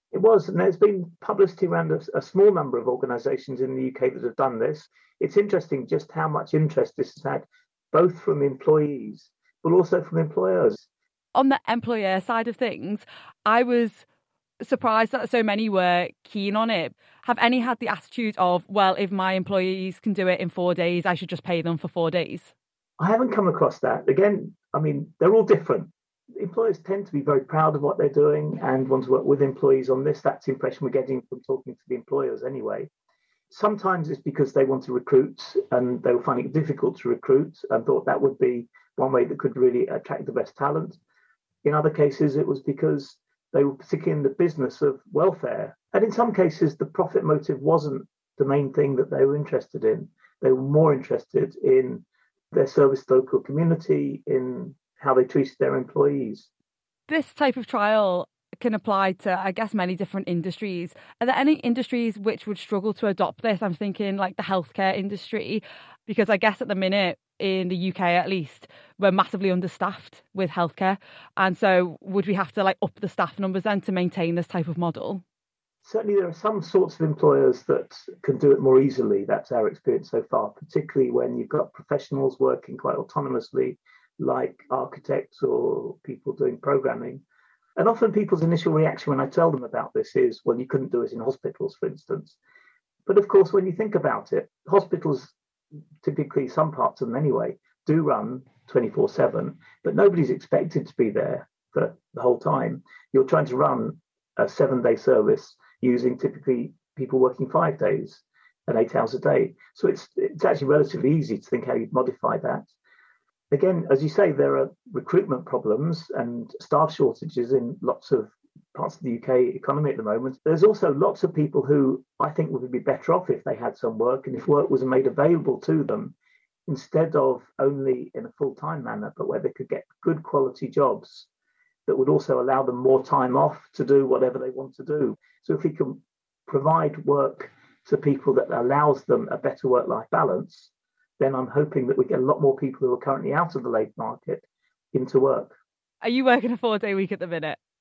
It was, and there's been publicity around a, a, small number of organisations in the UK that have done this. It's interesting just how much interest this has had, both from employees but also from employers on the employer side of things, I was surprised that so many were keen on it. Have any had the attitude of, well, if my employees can do it in four days, I should just pay them for four days? I haven't come across that. Again, I mean, they're all different. Employers tend to be very proud of what they're doing and want to work with employees on this. That's the impression we're getting from talking to the employers anyway. Sometimes it's because they want to recruit and they were finding it difficult to recruit and thought that would be one way that could really attract the best talent. In other cases, it was because they were particularly in the business of welfare. And in some cases, the profit motive wasn't the main thing that they were interested in. They were more interested in their service the local community, in how they treated their employees. This type of trial can apply to, I guess, many different industries. Are there any industries which would struggle to adopt this? I'm thinking like the healthcare industry, because I guess at the minute, in the UK at least, we're massively understaffed with healthcare. And so would we have to like up the staff numbers then to maintain this type of model? Certainly, there are some sorts of employers that can do it more easily. That's our experience so far, particularly when you've got professionals working quite autonomously, like architects or people doing programming. And often people's initial reaction when I tell them about this is, well, you couldn't do it in hospitals, for instance. But of course, when you think about it, hospitals, typically some parts of them anyway, do run 24 7, but nobody's expected to be there for the whole time. You're trying to run a seven day service using typically people working five days and eight hours a day. So it's it's actually relatively easy to think how you'd modify that. Again, as you say, there are recruitment problems and staff shortages in lots of parts of the UK economy at the moment. There's also lots of people who I think would be better off if they had some work and if work was made available to them instead of only in a full time manner, but where they could get good quality jobs that would also allow them more time off to do whatever they want to do. So if we can provide work to people that allows them a better work life balance, then I'm hoping that we get a lot more people who are currently out of the labour market into work. Are you working a four day week at the minute?